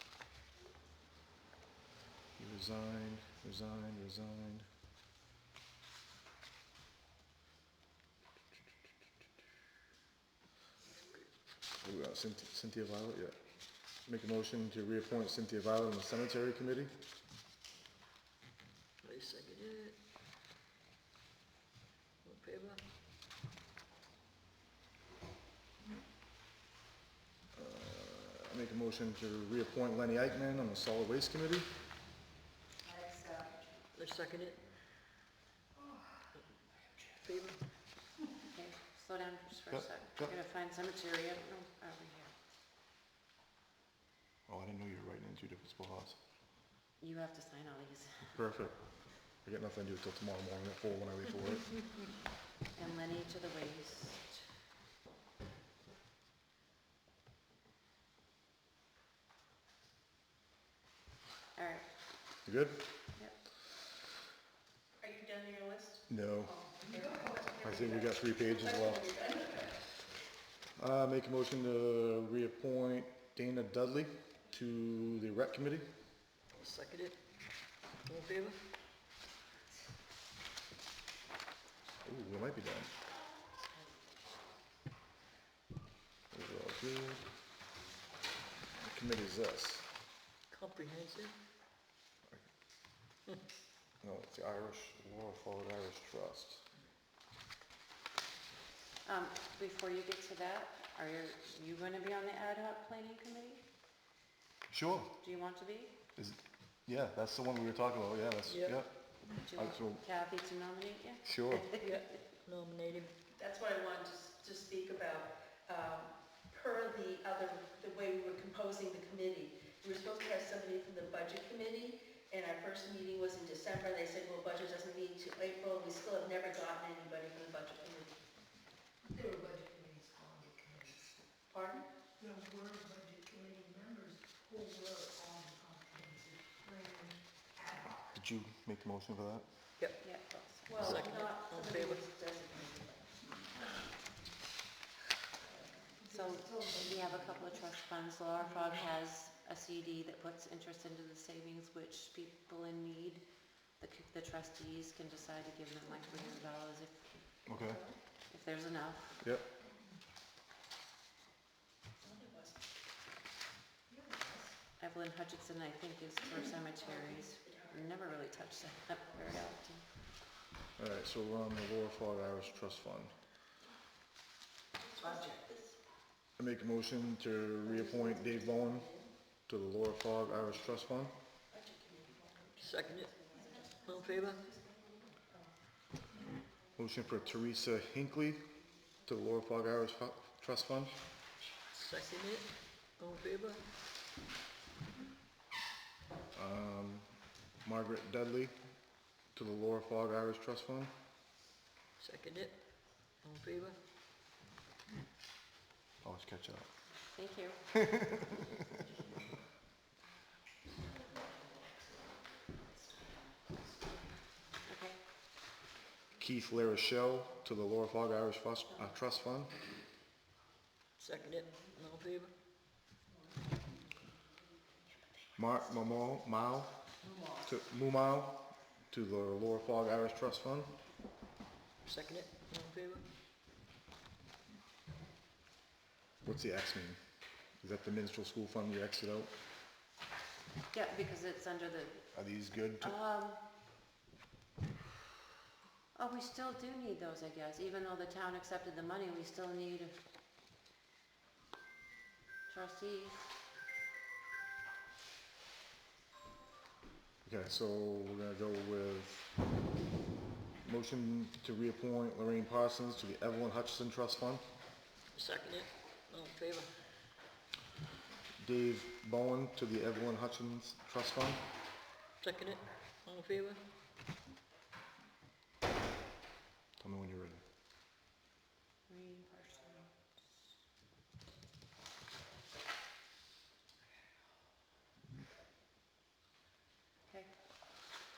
He resigned, resigned, resigned. Who we got? Cynthia Cynthia Violet, yeah. Make a motion to reappoint Cynthia Violet on the cemetery committee? I seconded it. All in favor? I Uh, Make a motion to reappoint Lenny Eichman on the solid waste committee? I second it. Favor? Okay, slow down just for a Yep, sec. yep. Gotta find cemetery, I don't know, over here. Oh, I didn't know you were writing in two different spots. You have to sign all these. Perfect. I got nothing to do till tomorrow morning at four when I leave for work. And Lenny to the waste. All right, You good? yep. Are you done your list? Oh, No. I think we got three pages left. Uh, make a motion to reappoint Dana Dudley to the rep committee? I second it. All in favor? Ooh, we might be done. Those are all good. What committee is this? Comprehensive? No, it's the Irish, Laurel Forward Irish Trust. Um, before you get to that, are you, you gonna be on the ad hoc planning committee? Sure, Do you want to be? is, yeah, that's the one we were talking about, yeah, that's, Yep. yeah, Do you I want will- Kathy to nominate you? sure. Yeah, nominated. That's what I wanted to, s- to speak about. Um, Per the other, the way we were composing the committee, we were supposed to have somebody from the budget committee, and our first meeting was in December, they said, well, budget doesn't meet till April, we still have never gotten anybody from the budget committee. There were budget committees on the committees. Pardon? There were budget committee members who were on the comprehensive plan ad hoc. Did you make the motion for that? Yep, that's- Well, Second. not All in somebody favor? who's designated. So we have a couple of trust funds. Laura Fogg has a CD that puts interest into the savings, which people in need, the, c- the trustees can decide to give them like three hundred dollars if, Okay, if there's enough. yep. Evelyn Hutchinson, I think, is for cemeteries. Never really touched that up very often. All right, so we're on the Laura Florida Irish Trust Fund. Budget. I make a motion to reappoint Dave Bowen to the Laura Fogg Irish Trust Fund. Second it. All in favor? Motion for Teresa Hinckley to the Laura Fogg Irish Fu- Trust Fund. Second it. All in favor? Margaret Dudley to the Laura Fogg Irish Trust Fund. Second it. All in favor? Always catch up. Thank you. Okay, Keith LaRochelle to the Laura Fogg Irish Fus- uh, Trust Fund. Second it. All in favor? Mark Mamo, Mao, to, Mumau to the Laura Fogg Irish Trust Fund. Second it. All in favor? What's the X mean? Is that the minstrel school fund you exited out? yeah, because it's under the Are these good? to- Um, oh, we still do need those, I guess, even though the town accepted the money, we still need a trustee. Okay, so we're gonna go with motion to reappoint Lorraine Parsons to the Evelyn Hutchinson Trust Fund. Second it. All in favor? Dave Bowen to the Evelyn Hutchins Trust Fund. Second it. All in favor? Tell me when you're ready. Three persons. Okay,